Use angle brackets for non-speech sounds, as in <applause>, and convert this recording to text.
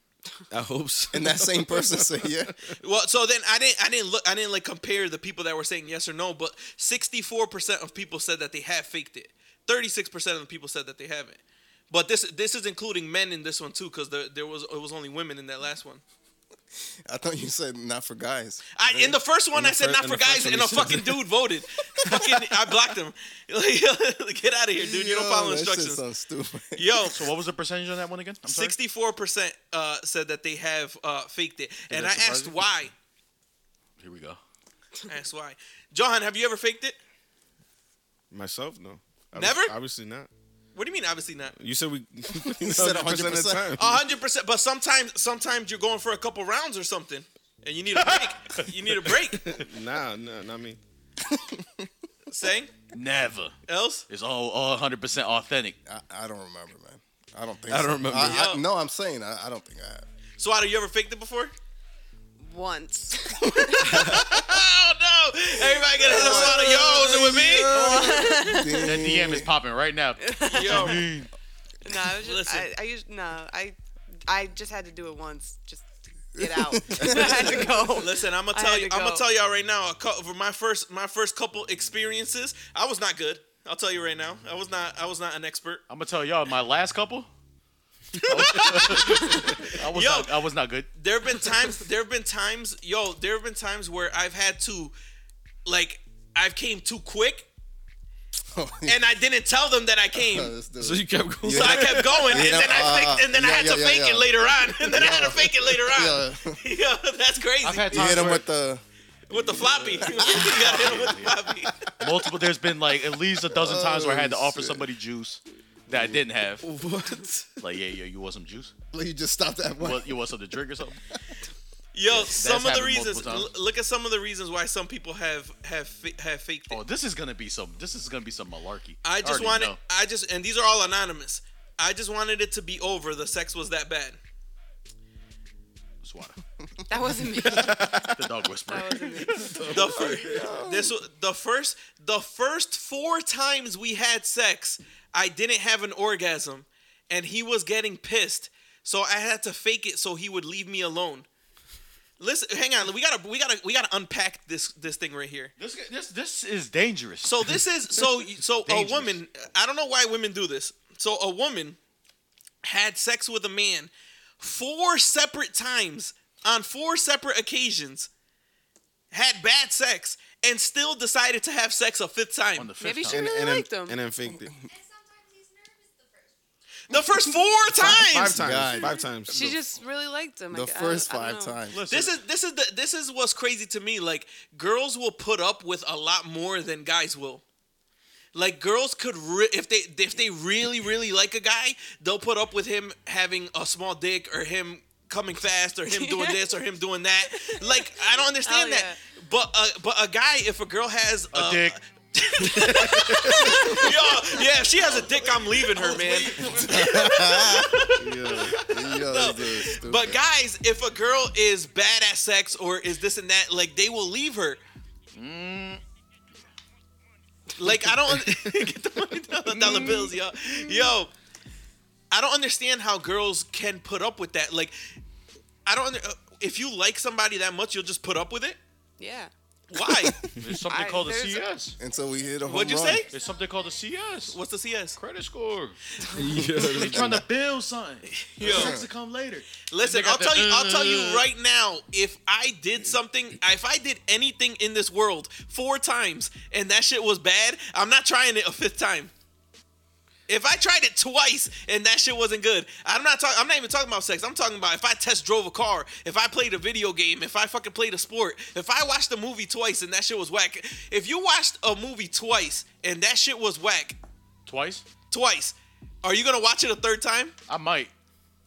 I hope so. and that same person said, yeah. Well, so then I didn't I didn't look I didn't like compare the people that were saying yes or no, but 64% of people said that they have faked it. 36% of the people said that they haven't. But this this is including men in this one too cuz there, there was it was only women in that last one. I thought you said not for guys. I, in the first one, the I said fir- not in for the first guys, one, and you a said fucking dude <laughs> voted. fucking, I blocked him. <laughs> Like, get out of here, dude. You don't Yo, follow that shit instructions. sounds stupid. <laughs> Yo, So what was the percentage on that one again? I'm sorry. sixty-four percent uh, said that they have uh, faked it, and I that surprise asked you? why. Here we go. I asked why. Johan, have you ever faked it? Myself, no. Obvi- Never? Obviously not. What do you mean? Obviously not. You said we. <laughs> you said 100% of the 100%. time. A hundred percent. But sometimes, sometimes you're going for a couple rounds or something, and you need a break. you need a break. <laughs> Nah, nah, not me. Saying Never. else. It's all all 100% authentic. I, I don't remember, man. I don't think I don't so. remember. I, Yo. I, no, I'm saying I, I don't think I have. <laughs> Swada, you ever faked it before? Once. <laughs> Oh no! Everybody get a little Swada. Yo, is it with me? That DM is popping <laughs> right now. Yo, No, I was just, Listen. I, I used no, I, I just had to do it once, just to get out. <laughs> I had to go. listen, I'm gonna I tell had you, to I'm gonna go. tell y'all right now. A couple, for my first, my first couple experiences, I was not good. I'll tell you right now, I was not, I was not an expert. I'm gonna tell y'all my <laughs> last couple. I was Yo. not, I was not good. There have been times, there have been times, yo, there have been times where I've had to, like, I've came too quick, Oh, and I didn't tell them that I came. <laughs> This dude. So you kept going. So I kept going, and Yeah, then I uh, faked, and then I yeah, had to yeah, fake yeah, it yeah. later on, <laughs> and then I had to fake it later on. Yeah. <laughs> Yo, that's crazy. I've had You times hit him where with the. with the floppy. <laughs> You gotta hit 'em with the Oh, floppy. multiple. There's been like at least a dozen times where I had to offer somebody juice that I didn't have. What? Like yeah, yeah, you want some juice? you just stopped at You one. <laughs> want, you want something to drink or something? Yo, some of the happened reasons. multiple l- times. look at some of the reasons why some people have have fa- have faked it. Oh, this is gonna be some. This is gonna be some malarkey. I just already wanted. know. I just and these are all anonymous. I just wanted it to be over. The sex was that bad. Swat. That wasn't me. The dog whisperer. <laughs> That wasn't The first, me. this wa- the first the first four times we had sex, I didn't have an orgasm, and he was getting pissed, so I had to fake it so he would leave me alone. Listen, hang on. We gotta we gotta we gotta unpack this this thing right here. This this this is dangerous. So this is so so a Dangerous. woman. I don't know why women do this. So a woman had sex with a man four separate times on four separate occasions, had bad sex, and still decided to have sex a fifth on time. the fifth Maybe she time. and, really and liked then, them. and then faked <laughs> it. And sometimes he's nervous the first The first <laughs> four Five times. times. God. Five times. she just really liked him. I The gu- I first don't- I five don't know. times. Listen, This is this is the this is what's crazy to me. Like girls will put up with a lot more than guys will. Like girls could re- if they if they really really like a guy, they'll put up with him having a small dick or him coming fast or him doing this or him doing that. Like I don't understand Oh, that. But uh, but a guy if a girl has <laughs> a dick. <laughs> yo, yeah, if she has a dick, I'm leaving her, man. <laughs> Yo, this dude is stupid. But guys, if a girl is bad at sex or is this and that, like they will leave her. Mm. Like I don't <laughs> get the money dollar, dollar bills, yo, yo. I don't understand how girls can put up with that. Like, I don't. Under, uh, if you like somebody that much, you'll just put up with it. Yeah. Why? There's something I- called a there's- CS. Until we hit a home What'd you run. say? There's something called a CS. What's the CS? Credit score. <laughs> Yeah. They trying to build something. Yo. Sex to come later. Listen, They I'll got tell the, you. I'll tell you uh, right now. If I did something, if I did anything in this world four times and that shit was bad, I'm not trying it a fifth time. If I tried it twice and that shit wasn't good, I'm not talking. I'm not even talking about sex. I'm talking about if I test drove a car, if I played a video game, if I fucking played a sport, if I watched a movie twice and that shit was whack. If you watched a movie twice and that shit was whack, Twice. twice, are you gonna watch it a third time I might.